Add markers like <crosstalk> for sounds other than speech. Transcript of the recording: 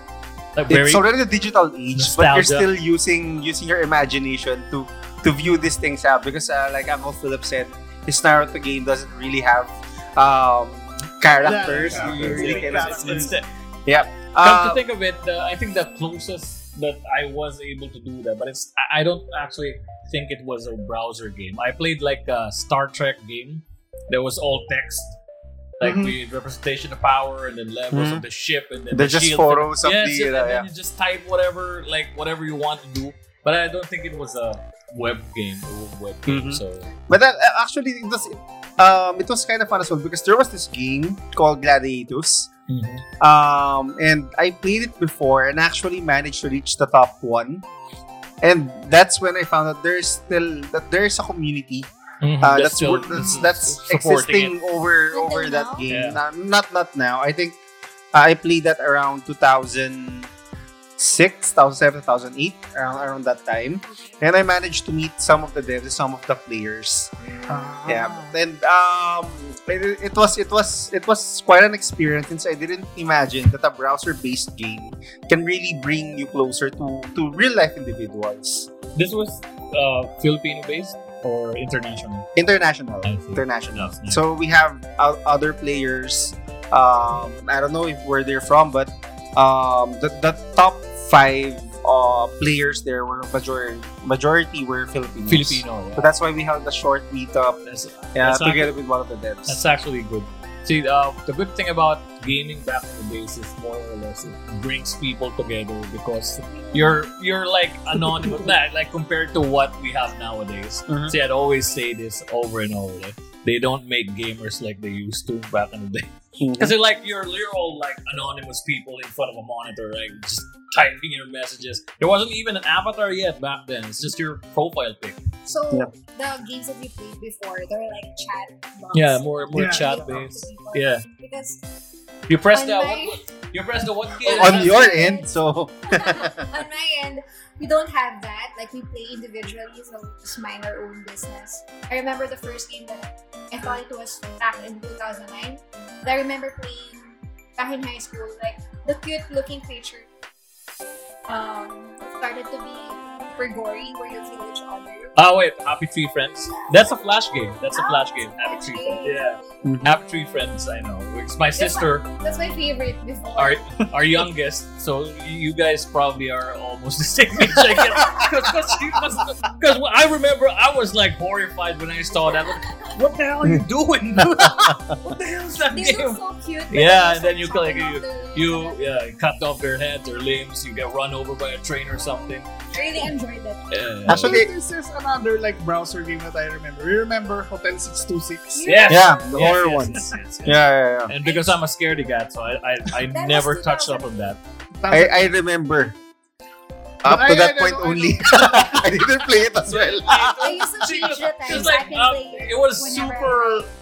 Like very it's already the digital age but you're still Nostalgia. using using your imagination to to view these things out because uh, like Uncle Philip said his Naruto game doesn't really have um, characters Yeah, you really yeah, cannot characters. see. Instead- Come Uh, to think of it, uh, I think the closest that I was able to do that, but it's I- I don't actually think it was a browser game. I played like a Star Trek game that was all text, like Mm-hmm. Mhm. the representation of power and then levels Mhm. of the ship and then they're the just shields and- photos of yes, the yes, and uh, then yeah. you just type whatever like whatever you want to do. But I don't think it was a web game. It was a web Mhm. game. So But that uh, actually it was um, it was kind of fun as well because there was this game called Gladiatus. Um, and I played it before and actually managed to reach the top one. And that's when I found out there's still that there's a community uh, that's Mm-hmm. still- wor- that's, mhm, that's supporting existing over Until over that now? game. Yeah. Nah, not not now. I think uh, I played that around 2006, 2007, 2008, around, around that time. And I managed to meet some of the devs, some of the players. Yeah, and um, it, it was it was it was quite an experience since I didn't imagine that a browser-based game can really bring you closer to to real-life individuals, it. This was uh, Filipino based or international? international, I see. international. That's nice. So we have o- other players. Um, I don't know if where they're from, but um, the, the top five uh, players there were majority majority were Filipinos. Filipino. yeah. So that's why we held a short meetup That's, yeah, That's not- together with one of the devs. <laughs> that's actually good. See, uh, the good thing about gaming back in the days is more or less it brings people together because you're you're like anonymous, <laughs> like like compared to what we have nowadays. Mhm. See, I'd always say this over and over. like, they don't make gamers like they used to back in the Mm-hmm. day. Because they're like you're you're all like anonymous people in front of a monitor, like just typing your messages. There wasn't even an avatar yet back then. It's just your profile pic. So Yeah. the games that we played before, they're like chat. Box. Yeah, more more Yeah. chat based. Yeah. Yeah. Because You press On the my- what, what- you press the what key? <laughs> Oh, on your end, so <laughs> on my end, we don't have that. Like we play individually, so we just mind our own business. I remember the first game that I thought it was back in 2009. But I remember playing back in high school, like the cute-looking creature um, started to be Grigori, where you kill each other. Oh wait, Happy Tree Friends. That's a flash game. That's a flash game. Happy Tree Friends. Ah, Okay. Yeah. Mm-hmm. Happy Tree Friends. I know. It's my sister, That's my favorite before. our our youngest. So you guys probably are almost <laughs> the same age, I guess. Because I remember I was like horrified when I saw that. Like, <laughs> what the hell are you <laughs> <laughs> doing? what the hell is that They game? look so cute. but Yeah, they're and then you chopping click, off their- You yeah, cut off their heads or limbs. You get run over by a train or something. I really enjoyed that. Yeah. Actually- Actually, there's, there's another like browser game that I remember. You remember Hotel 626? Yes. yeah, the Yes, horror yes, ones. yes, yes, yes. Yeah, yeah, yeah. And because I'm a scaredy cat, so I, I, I That never was touched up on that. I, I remember. Up to I- I- that I point don't- I only. <laughs> I didn't play it as well. <laughs> I used to change the It times. was I like, can um, play it was whenever I super. want.